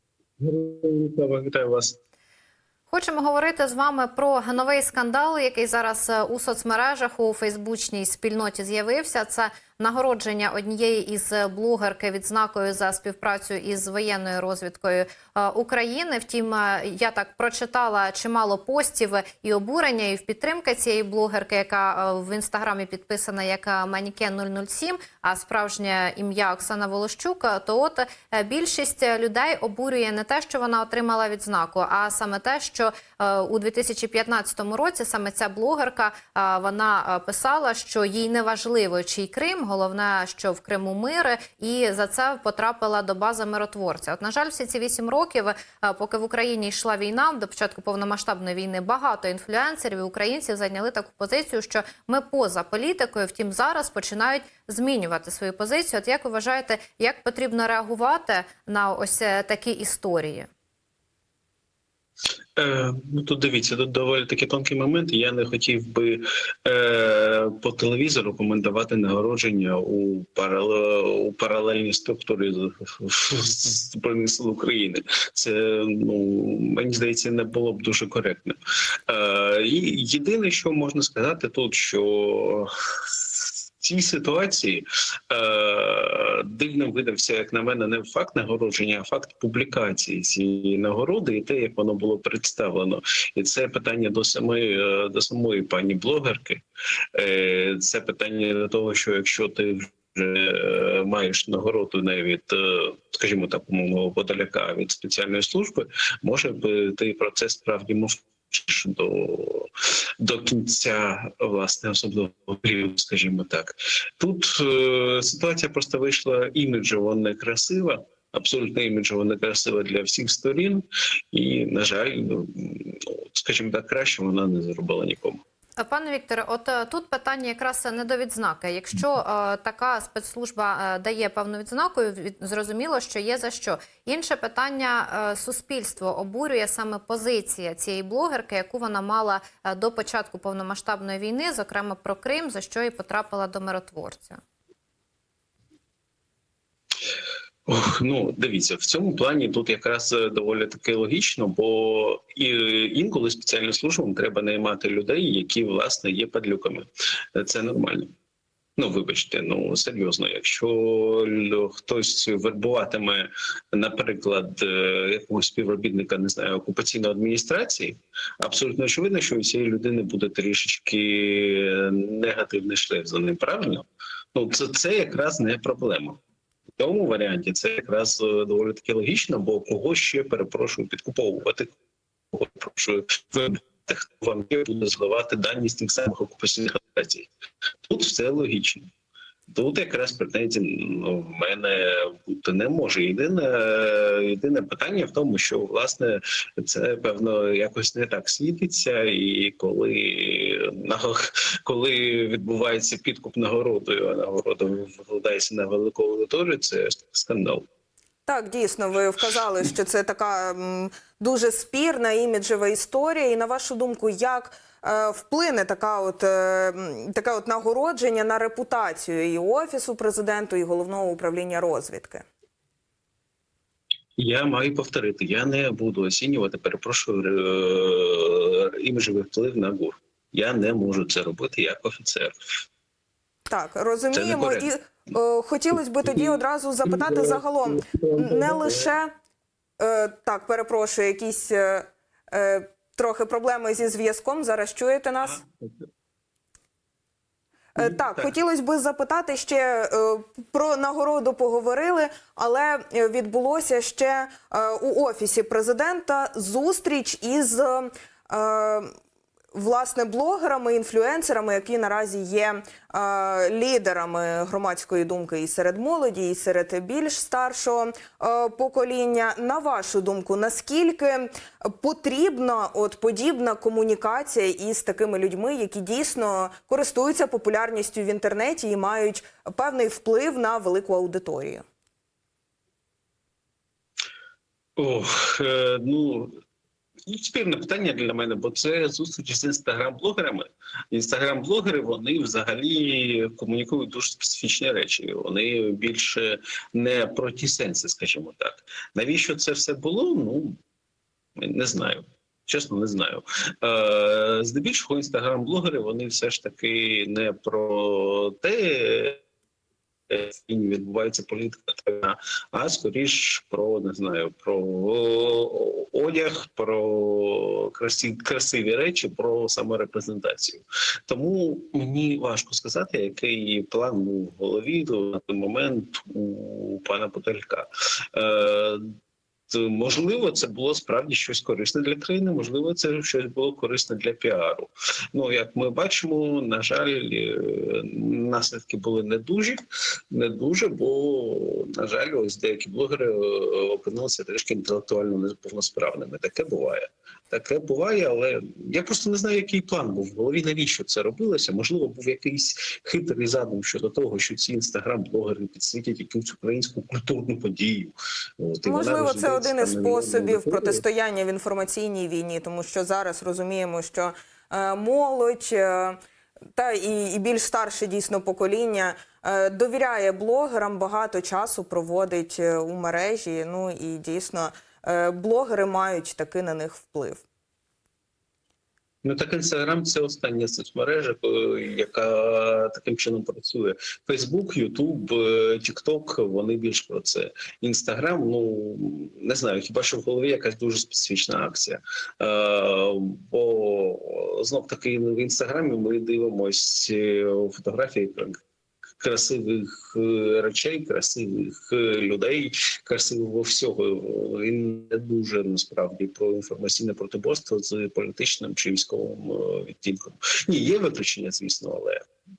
Вітаю, вас. Хочемо говорити з вами про новий скандал, який зараз у соцмережах у фейсбучній спільноті з'явився. Це нагородження однієї із блогерки відзнакою за співпрацю із воєнною розвідкою е, України. Втім, е, я так прочитала чимало постів і обурення, і в підтримки цієї блогерки, яка е, в інстаграмі підписана як е, Манікен 007, а справжнє ім'я Оксана Волощук. е, То от е, більшість людей обурює не те, що вона отримала відзнаку, а саме те, що е, у 2015 році саме ця блогерка е, вона е, писала, що їй не важливо, чий Крим, головне, що в Криму мир, і за це потрапила до бази миротворця. От на жаль, всі ці вісім років, е, поки в Україні йшла війна, до початку повномасштабної війни, багато інфлюенсерів і українців зайняли таку позицію, що ми поза політикою. Втім, зараз починають змінювати свою позицію. От як ви вважаєте, як потрібно реагувати на ось е, такі історії? Е, ну тут дивіться, тут доволі такі тонкий момент. Я не хотів би е, по телевізору коментувати нагородження у, парале, у паралельній структурі Збройних сил України. Це ну мені здається, не було б дуже коректно. Е, єдине, що можна сказати, тут що цій ситуації е, дивним видався, як на мене, не факт нагородження, а факт публікації цієї нагороди і те, як воно було представлено. І це питання до самої е, до самої пані блогерки. Е, це питання до того, що якщо ти вже е, маєш нагороду не від, е, скажімо так, умовного подаляка від спеціальної служби, може би ти про це справді мовчиш до, до кінця власне особливого періоду, скажімо так. Тут е, ситуація просто вийшла іміджево некрасива. Абсолютно іміджево некрасива для всіх сторін, і на жаль, ну скажімо так, краще вона не зробила нікому. Е, Пане Вікторе, от е, тут питання якраз не до відзнаки. Якщо е, така спецслужба е, дає певну відзнаку, від, зрозуміло, що є за що. Інше питання е, суспільство обурює саме позиція цієї блогерки, яку вона мала е, до початку повномасштабної війни, зокрема про Крим, за що і потрапила до миротворця. Ох, ну дивіться, в цьому плані тут якраз е, доволі таки логічно, бо і інколи спеціальним службам треба наймати людей, які власне є падлюками. Це нормально. Ну, вибачте, ну серйозно, якщо хтось вербуватиме, наприклад, е, якогось співробітника, не знаю, окупаційної адміністрації, абсолютно очевидно, що у цієї людини буде трішечки негативний шлейф за ним. Правильно? Ну це, це якраз не проблема. Цьому варіанті це якраз е, доволі таки логічно, бо кого ще перепрошую підкуповувати, кого перепрошую хто вам буде зливати дані з тих самих окупаційних операцій. Тут все логічно. Тут якраз претензій ну, в мене бути не може. Єдине, єдине питання в тому, що власне це певно якось не так світиться, і коли коли відбувається підкуп нагородою, а нагорода викладається на велику аудиторію, це скандал. Так, дійсно, ви вказали, що це така дуже спірна іміджева історія. І на вашу думку, як е, вплине така от, е, таке от нагородження на репутацію і офісу президенту, і головного управління розвідки? Я маю повторити, я не буду оцінювати, перепрошую е, іміджевий вплив на ГУР. Я не можу це робити як офіцер. Так, розуміємо. І некоректно. е, хотілося б тоді одразу запитати загалом не лише е, так, перепрошую, якісь е, е, трохи проблеми зі зв'язком. Зараз чуєте нас? Е, Так, хотілося б запитати ще про нагороду поговорили, але відбулося ще у офісі президента зустріч із власне блогерами, інфлюенсерами, які наразі є е, лідерами громадської думки і серед молоді, і серед більш старшого е, покоління. На вашу думку, наскільки потрібна от подібна комунікація із такими людьми, які дійсно користуються популярністю в інтернеті і мають певний вплив на велику аудиторію? Ох, е, ну спірне питання для мене, бо це зустріч з інстаграм-блогерами. Інстаграм-блогери вони взагалі комунікують дуже специфічні речі. Вони більше не про ті сенси, скажімо так. Навіщо це все було? Ну не знаю. Чесно, не знаю. Е, здебільшого інстаграм-блогери вони все ж таки не про те, відбувається політика, а скоріш про не знаю, про одяг, про красиві, красиві речі, про саморепрезентацію. Тому мені важко сказати, який план був в голові на той момент у пана Потелька. Е, Можливо, це було справді щось корисне для країни, можливо, це щось було корисне для піару. Ну як ми бачимо, на жаль, е, наслідки були не дуже, не дуже, бо на жаль, ось деякі блогери е, опинилися трішки інтелектуально неповносправними. Таке буває. Таке буває, але я просто не знаю, який план був в голові. Навіщо це робилося? Можливо, був якийсь хитрий задум щодо того, що ці інстаграм-блогери підсвітять якусь українську культурну подію. От, і вона Можливо, це один із способів протистояння в інформаційній війні, тому що зараз розуміємо, що е, молодь е, та і, і більш старше дійсно покоління е, довіряє блогерам, багато часу проводить у мережі. Ну і дійсно блогери мають таки на них вплив. Ну так інстаграм це остання соцмережа, яка таким чином працює. Фейсбук, Ютуб, Тікток вони більш про це. Інстаграм, ну не знаю, хіба що в голові якась дуже специфічна акція. Е, бо знов таки в інстаграмі ми дивимось е, фотографії красивих е, речей, красивих е, людей, красивого всього і не дуже насправді про інформаційне протиборство з політичним чи військовим е, відтінком. Ні, є виключення, звісно, але.